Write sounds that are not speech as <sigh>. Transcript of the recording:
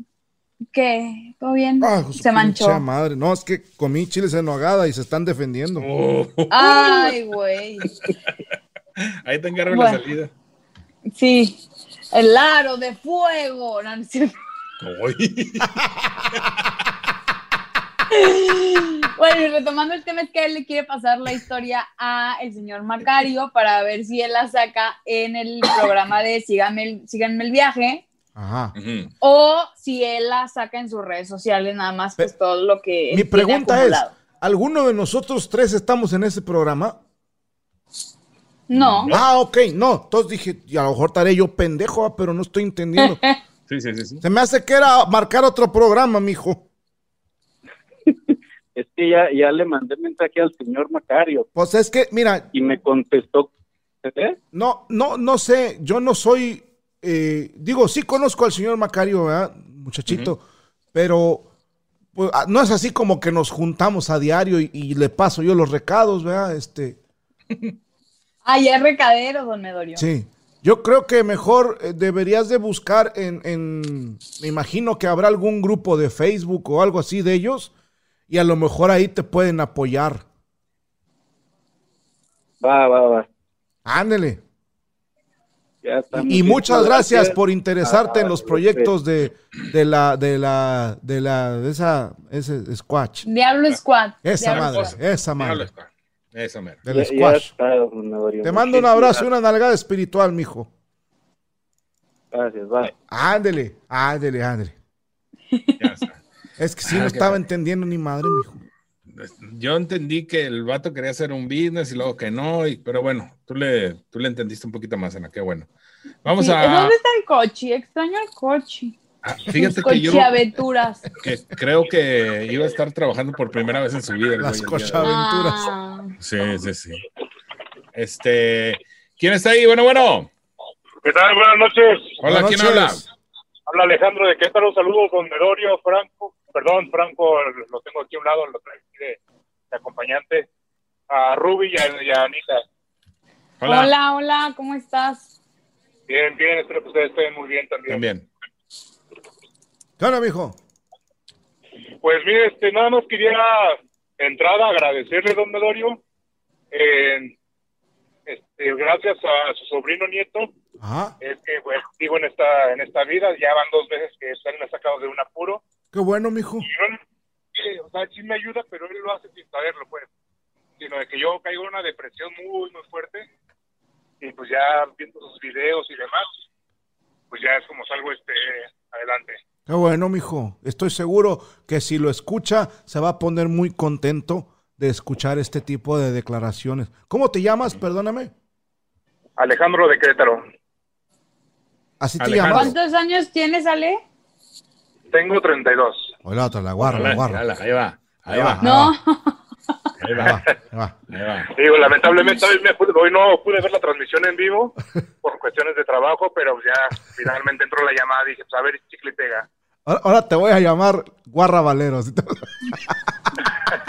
¿Qué? ¿Todo bien? Ah, su se manchó. pinche madre. No, es que comí chiles en nogada y se están defendiendo. Oh, Ah, Ay, güey. <laughs> ahí te encargo la Bueno. salida. Sí. El aro de fuego. No, no es cierto. Uy. Bueno, y retomando el tema es que él le quiere pasar la historia a el señor Macario para ver si él la saca en el programa de Síganme el, Síganme el viaje Ajá. Ujú. o si él la saca en sus redes sociales nada más pues todo lo que él Mi tiene pregunta es, acumulado. ¿alguno de nosotros tres estamos en ese programa? No, Ah, ok, no. Entonces dije, y a lo mejor estaré yo pendejo, ah, pero no estoy entendiendo. Sí, sí, sí, sí. se me hace que era marcar otro programa, mijo. Es que ya, ya le mandé mensaje al señor Macario Pues es que, mira, y me contestó. ¿eh? no, no, no sé, yo no soy, eh, digo, sí conozco al señor Macario, ¿verdad? Muchachito, pero pues, ah, no es así como que nos juntamos a diario y, y le paso yo los recados, ¿verdad? Este, allá es recadero, don Medorio. Sí. Yo creo que mejor eh, deberías de buscar en, en- Me imagino que habrá algún grupo de Facebook o algo así de ellos. Y a lo mejor ahí te pueden apoyar. Va, va, va. Ándele. Ya está. Y muchas Muchísimas gracias por interesarte Ah, en los Lupe. proyectos de, de la, de la, de la, de esa, ese squash. Diablo Squad. Esa Diablo madre, Squad. esa Déjalo, madre. Squad. Eso, mero. Del Ya- ya squash. está, don Medorio. Te mando un Muchísimas abrazo y una nalgada espiritual, mijo. Gracias, va. Ándele, ándele, ándele. <laughs> Ya está. Es que sí Ah, no qué estaba padre. entendiendo ni madre, mijo. Yo entendí que el vato quería hacer un business y luego que no, y- pero bueno, tú le, tú le entendiste un poquito más, Ana, qué bueno. Vamos Sí, a... ¿Dónde está el coche? Extraño el coche. a- Fíjate Fíjate que yo... <laughs> aventuras. que creo que iba a estar trabajando por primera vez en su vida. el Las güey, el día de hoy. cochaventuras. Ah. Sí, sí, sí. Este, ¿quién está ahí? Bueno, bueno. ¿Qué tal? Buenas noches. Hola, Buenas ¿quién noches. habla? Habla Alejandro de Querétaro. Saludos, don Medorio, Franco. Perdón, Franco, lo tengo aquí a un lado, lo traigo aquí de, de acompañante. A Ruby y a, y a Anita. Hola. Hola. hola, ¿cómo estás? Bien, bien, espero que ustedes estén muy bien también. También. ¿Qué onda, mijo? Pues mire, este, nada más quería de entrada agradecerle, don Medorio. eh, este, gracias a su sobrino nieto, Ajá, es que bueno, digo en esta, en esta vida, ya van dos veces que están sacados de un apuro. qué bueno, mijo. Y yo, eh, o sea, sí me ayuda, pero él lo hace sin saberlo, pues. Sino de que yo caigo en una depresión muy, muy fuerte. Y pues ya viendo sus videos y demás, pues ya es como salgo este adelante. Qué bueno, mijo. Estoy seguro que si lo escucha, se va a poner muy contento de escuchar este tipo de declaraciones. ¿Cómo te llamas? Perdóname. Alejandro de Querétaro. Así te Alejandro. llamas. ¿Cuántos años tienes, Ale? Tengo 32. Hola, otra, la guarra, la Ala, guarra. ala, ahí va, Ahí ahí va, va, No. ahí ahí va, va, ahí va. ahí va. Digo, lamentablemente hoy, me pude- hoy no pude ver la transmisión en <laughs> vivo por cuestiones de trabajo, pero ya finalmente entró la llamada y dije, pues a ver, chicle y pega. Ahora, ahora te voy a llamar Guarra Valero. así te-